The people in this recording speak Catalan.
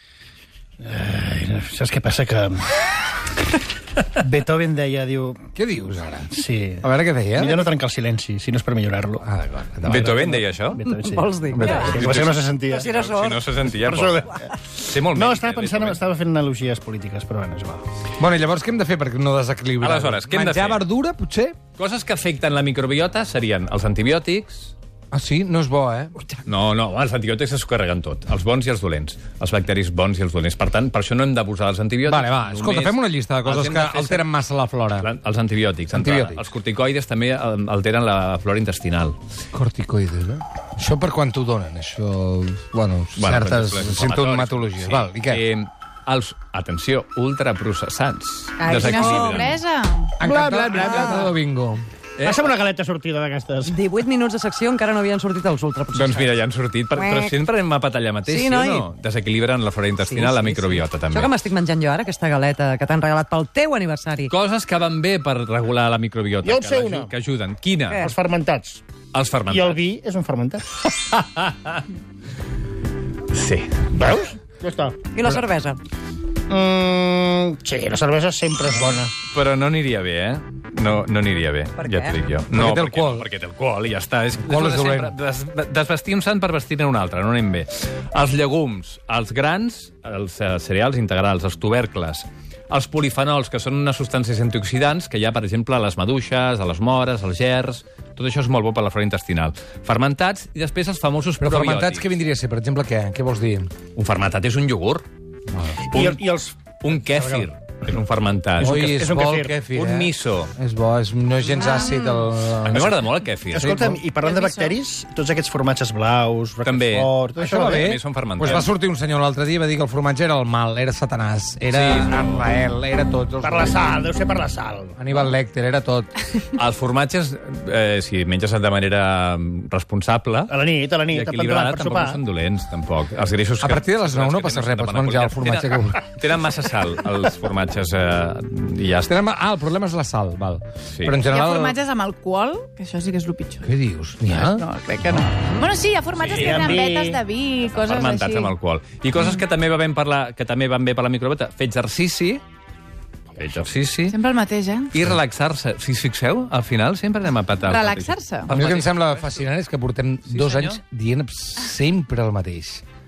Saps què passa? Que... Beethoven deia, diu... Què dius, ara? Sí. A veure què deia. Millor no trencar el silenci, si no és per millorar-lo. Ah, d'acord. endavant. Beethoven deia això? Beethoven, sí. Vols dir? El que passa que no se sentia. Si era Si sort. no se sentia, Per poc. sobre. Sé molt No, mèrit, estava eh, pensant, Beethoven. estava fent analogies polítiques, però bueno, és igual. Bueno, i llavors què hem de fer per no desequilibrar? Aleshores, què hem de Menjar fer? verdura, potser? Coses que afecten la microbiota serien els antibiòtics... Ah, sí? No és bo, eh? No, no, els antibiòtics es carreguen tot, els bons i els dolents, els bacteris bons i els dolents. Per tant, per això no hem d'abusar dels antibiòtics. Vale, va, escolta, només fem una llista de els coses hem que de fer alteren massa la flora. servir. Els antibiòtics. Antibiòtics. Antibiòtics. Els corticoides també eh, alteren la flora intestinal. Corticoides, eh? Això per quan t'ho donen, això... Bueno, Bueno, certes per exemple, sintomatologies. sí. Val, i què? Eh, els, atenció, ultraprocessats. Ai, quina desequilibren. sorpresa. Encantado, bla, bla, bla. bingo. Eh? Passa'm una galeta sortida d'aquestes. 18 minuts de secció encara no havien sortit els ultraprocessats. Doncs mira, ja han sortit, per, però sempre anem mapat allà mateix, Sí, sí, sí o noi? no? Desequilibren la flora intestinal, sí, sí, la microbiota també. Això que m'estic menjant jo ara, aquesta galeta que t'han regalat pel teu aniversari. Coses que van bé per regular la microbiota. Jo en que sé l'aju- una. Que ajuden. Quina? Què? Els fermentats. Els Eh. fermentats. I el vi és un fermentat. Sí. Veus? Ja està. I la cervesa. Mm, sí, la cervesa sempre és bona. Però no aniria bé, eh? No, no aniria bé, Per ja què? t'ho dic jo. Perquè té alcohol. perquè té alcohol i ja està. És, Alcohol és és sempre dolent. des, desvestir un sant per vestir-ne un altre, no anem bé. Els llegums, els grans, els eh, cereals integrals, els tubercles, els polifenols, que són unes substàncies antioxidants que hi ha, per exemple, a les maduixes, a les mores, als gerds... Tot això és molt bo per la flora intestinal. Fermentats i després els famosos Però probiòtics. fermentats, què vindria a ser? Per exemple, què? Què vols dir? Un fermentat és un iogurt. Ah. I, Un, el, i els... un kèfir és un fermentat. Ui, kefir, és és un bo el kefir. kefir, Un eh? Ah, miso. És bo, és, no és gens àcid. A El... mi m'agrada molt el kèfir. Escolta'm, i parlant de bacteris, tots aquests formatges blaus, També. roquefort... Tot això va bé. També són fermentats. Pues va sortir un senyor l'altre dia i va dir que el formatge era el mal, era Satanàs, era Sí. sí. Arrael, era tot. Els Per la sal, deu ser per la sal. Aníbal Lecter, era tot. Els formatges, eh, si menges de manera mm, responsable A la nit, a la i nit, equilibrada, per tampoc sopar. no són dolents, tampoc. Els greixos A que- partir de les nou que no tenen passa són res, de pots bona menjar el qualitat. formatge que Tenen, tenen massa sal, els formatges, eh, i ja està. Tenen- Ah, el problema és la sal, val. Sí. Però en Hi ha general... formatges amb alcohol, que això sí que és el pitjor. Què dius? N'hi ha? No, crec que no. Bueno, sí, hi ha formatges Sí, que amb tenen vi. vetes de vi, coses fermentats així. amb alcohol. I coses que també, va ben per la, que també van bé per la microbiota. Fer exercici, fer exercici, Sempre el mateix, eh? i relaxar-se. Si us fixeu, al final sempre anem a patar. el mateix. Relaxar-se. A mi el que em sembla fascinant és que portem Sí, dos senyor. anys dient sempre el mateix.